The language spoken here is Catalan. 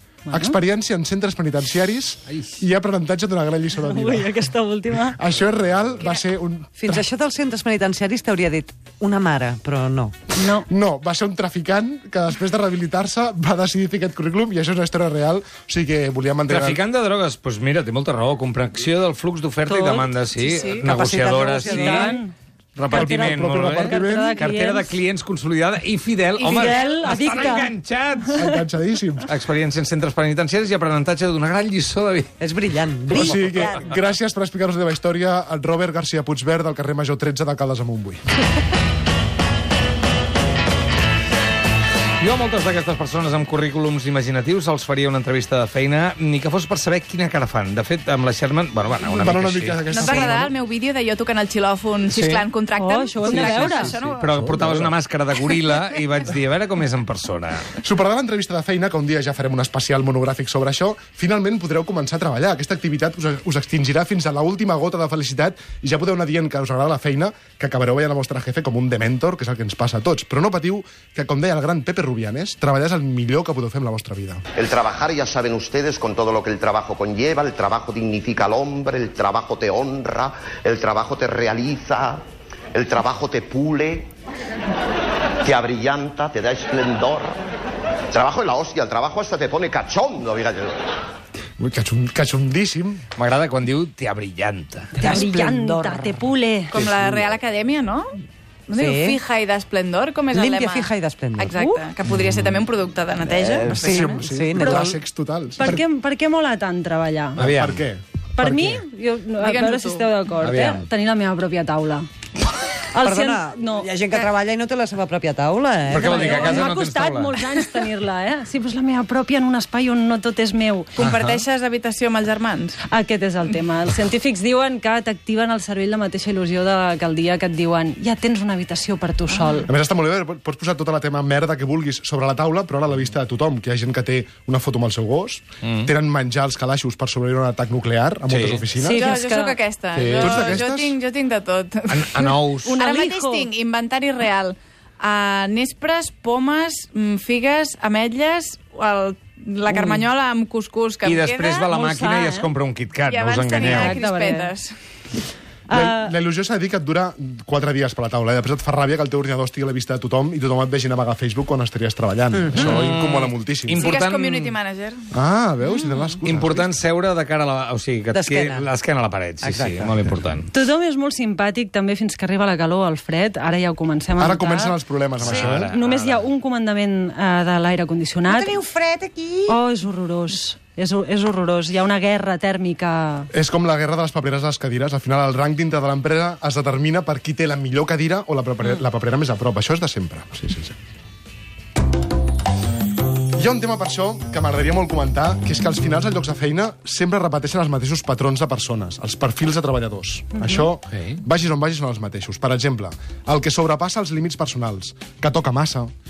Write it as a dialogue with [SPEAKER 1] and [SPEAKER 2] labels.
[SPEAKER 1] Experiència en centres penitenciaris i aprenentatge d'una gran lliçó de
[SPEAKER 2] Ui,
[SPEAKER 1] vida.
[SPEAKER 2] aquesta última.
[SPEAKER 1] Això és real, va ser un...
[SPEAKER 3] Fins això dels centres penitenciaris t'hauria dit una mare, però no.
[SPEAKER 2] No.
[SPEAKER 1] No, va ser un traficant que després de rehabilitar-se va decidir fer aquest currículum i això és una història real, o sigui que volia mantenir...
[SPEAKER 4] Traficant de drogues, doncs pues mira, té molta raó. Comprensió del flux d'oferta i
[SPEAKER 2] Tot,
[SPEAKER 4] demanda, sí.
[SPEAKER 3] sí, sí.
[SPEAKER 4] Negociadora,
[SPEAKER 3] Capacitat
[SPEAKER 4] sí.
[SPEAKER 2] negociadora.
[SPEAKER 4] Repartiment,
[SPEAKER 1] El
[SPEAKER 4] molt
[SPEAKER 1] propi
[SPEAKER 4] bé.
[SPEAKER 1] repartiment.
[SPEAKER 4] Cartera de clients. Cartera de clients consolidada i fidel.
[SPEAKER 2] I
[SPEAKER 4] Home,
[SPEAKER 2] fidel,
[SPEAKER 4] estan
[SPEAKER 2] addicte.
[SPEAKER 4] enganxats.
[SPEAKER 1] Enganxadíssims.
[SPEAKER 4] Experiència en centres penitenciaris i aprenentatge d'una gran lliçó de vida.
[SPEAKER 3] És brillant,
[SPEAKER 1] O
[SPEAKER 3] brillant.
[SPEAKER 1] sigui que gràcies per explicar-nos la teva història, el Robert García Puigverd, del carrer Major 13 de Caldes a Montbui.
[SPEAKER 4] Jo a moltes d'aquestes persones amb currículums imaginatius els faria una entrevista de feina ni que fos per saber quina cara fan. De fet, amb la Sherman... Bueno, va anar una
[SPEAKER 1] Van
[SPEAKER 4] mica,
[SPEAKER 1] una
[SPEAKER 4] així.
[SPEAKER 1] mica
[SPEAKER 5] No
[SPEAKER 1] d'aquesta
[SPEAKER 5] et va agradar
[SPEAKER 1] forma,
[SPEAKER 5] el meu vídeo de jo tocant el xilòfon, xisclant, contracta'm?
[SPEAKER 2] Oh, això ho hem de
[SPEAKER 5] Contracta'm,
[SPEAKER 2] veure.
[SPEAKER 5] Això no...
[SPEAKER 4] Però portaves una màscara de goril·la i vaig dir, a veure com és en persona.
[SPEAKER 1] Superada l'entrevista de feina, que un dia ja farem un especial monogràfic sobre això, finalment podreu començar a treballar. Aquesta activitat us, us extingirà fins a l'última gota de felicitat i ja podeu anar dient que us agrada la feina, que acabareu veient el vostre jefe com un dementor, que és el que ens passa a tots. Però no patiu, que com deia el gran Pepe Rubianes, treballar és el millor que podeu fer amb la vostra vida.
[SPEAKER 6] El trabajar, ya saben ustedes, con todo lo que el trabajo conlleva, el trabajo dignifica al hombre, el trabajo te honra, el trabajo te realiza, el trabajo te pule, te abrillanta, te da esplendor. El trabajo es la hostia, el trabajo hasta te pone cachondo, fíjate.
[SPEAKER 1] Ui, cachum, cachundíssim.
[SPEAKER 4] M'agrada quan diu, te abrillanta.
[SPEAKER 2] Te brillanta,
[SPEAKER 3] Esplendor.
[SPEAKER 2] te pule.
[SPEAKER 5] Com la Real Acadèmia, no? No
[SPEAKER 3] Sí.
[SPEAKER 5] diu fija i d'esplendor? Com és el
[SPEAKER 3] Limpia,
[SPEAKER 5] lema?
[SPEAKER 3] fija i d'esplendor.
[SPEAKER 5] Exacte, que podria ser també un producte de neteja.
[SPEAKER 3] Eh,
[SPEAKER 5] perfectament.
[SPEAKER 3] Sí, netol.
[SPEAKER 1] clàssics totals.
[SPEAKER 2] Per què, per què mola tant treballar?
[SPEAKER 4] Aviam.
[SPEAKER 1] Per què?
[SPEAKER 2] Per,
[SPEAKER 1] Per
[SPEAKER 2] mi,
[SPEAKER 1] què?
[SPEAKER 2] jo, no, a
[SPEAKER 5] Digue'ns-ho
[SPEAKER 2] veure
[SPEAKER 5] tu.
[SPEAKER 2] si esteu d'acord, eh?
[SPEAKER 4] Aviam.
[SPEAKER 2] tenir la meva pròpia taula. El
[SPEAKER 3] Perdona,
[SPEAKER 2] cien- no.
[SPEAKER 3] hi ha gent que treballa i no té la seva pròpia taula, eh?
[SPEAKER 4] Per què vol dir que a casa
[SPEAKER 2] M'ha
[SPEAKER 4] no tens
[SPEAKER 2] costat
[SPEAKER 4] taula?
[SPEAKER 2] molts anys tenir-la, eh? Sí, però és la meva pròpia en un espai on no tot és meu.
[SPEAKER 5] Comparteixes habitació amb els germans?
[SPEAKER 2] Aquest és el tema. Els científics diuen que t'activen al cervell la mateixa il·lusió de, que el dia que et diuen ja tens una habitació per tu sol.
[SPEAKER 1] A més, està molt bé, pots posar tota la tema merda que vulguis sobre la taula, però ara a la vista de tothom, que hi ha gent que té una foto amb el seu gos, tenen menjar als calaixos per sobreviure a un atac nuclear a moltes
[SPEAKER 4] Mm. Sí.
[SPEAKER 1] oficines.
[SPEAKER 2] Sí,
[SPEAKER 5] Jo,
[SPEAKER 2] és
[SPEAKER 5] jo
[SPEAKER 2] que-
[SPEAKER 5] sóc aquesta.
[SPEAKER 1] Sí.
[SPEAKER 5] Jo,
[SPEAKER 1] Tu ets d'aquestes?
[SPEAKER 5] jo, tinc, jo tinc de tot.
[SPEAKER 4] En, en ous.
[SPEAKER 2] Un
[SPEAKER 5] Ara mateix
[SPEAKER 2] alijo.
[SPEAKER 5] tinc inventari real. Uh, nespres, pomes, mm, figues, ametlles, el,
[SPEAKER 3] Uh.
[SPEAKER 5] la carmanyola amb cuscús que
[SPEAKER 4] I
[SPEAKER 5] em
[SPEAKER 4] després
[SPEAKER 5] queda,
[SPEAKER 4] va la
[SPEAKER 2] molt
[SPEAKER 4] màquina
[SPEAKER 2] sa,
[SPEAKER 4] i es
[SPEAKER 2] eh?
[SPEAKER 4] compra un KitKat,
[SPEAKER 5] i
[SPEAKER 4] no us
[SPEAKER 5] abans tenia
[SPEAKER 4] enganyeu.
[SPEAKER 2] Exacte, Valent.
[SPEAKER 5] crispetes.
[SPEAKER 1] La, la il·lusió s'ha de dir que et dura 4 dies per la taula. I després et fa ràbia que el teu ordinador estigui a la vista de tothom i tothom et vegi navegar a Facebook quan estaries treballant. Això incomoda moltíssim.
[SPEAKER 4] Im-
[SPEAKER 5] Sigues
[SPEAKER 4] Important-
[SPEAKER 5] community manager.
[SPEAKER 1] Ah,
[SPEAKER 4] Mm.
[SPEAKER 1] veus? I te l'excusa.
[SPEAKER 4] Important seure de cara a la... O sigui, que et
[SPEAKER 3] D'esquena.
[SPEAKER 4] quedi l'esquena a la paret. Sí, sí,
[SPEAKER 3] Exacte.
[SPEAKER 4] molt important.
[SPEAKER 2] Tothom és molt simpàtic, també, fins que arriba la calor, el fred. Ara ja ho comencem a
[SPEAKER 1] Ara
[SPEAKER 2] notar.
[SPEAKER 1] comencen els problemes amb sí. això, eh?
[SPEAKER 4] Ara,
[SPEAKER 2] Només
[SPEAKER 4] ara.
[SPEAKER 2] hi ha un comandament eh, de l'aire condicionat.
[SPEAKER 3] fred aquí?
[SPEAKER 2] Oh, és horrorós. És, ho- és horrorós. Hi ha una guerra tèrmica...
[SPEAKER 1] És com la guerra de les papereres a les cadires. Al final, el rang dintre de l'empresa es determina per qui té la millor cadira o la paperera, la paperera més a prop. Això és de sempre. Sí, sí, sí. Hi ha un tema per això que m'agradaria molt comentar, que és que als finals de llocs de feina sempre repeteixen els mateixos patrons de persones, els perfils de treballadors. Això,
[SPEAKER 4] Sí.
[SPEAKER 1] vagis on vagis, són els mateixos. Per exemple, el que sobrepassa els límits personals, que toca massa.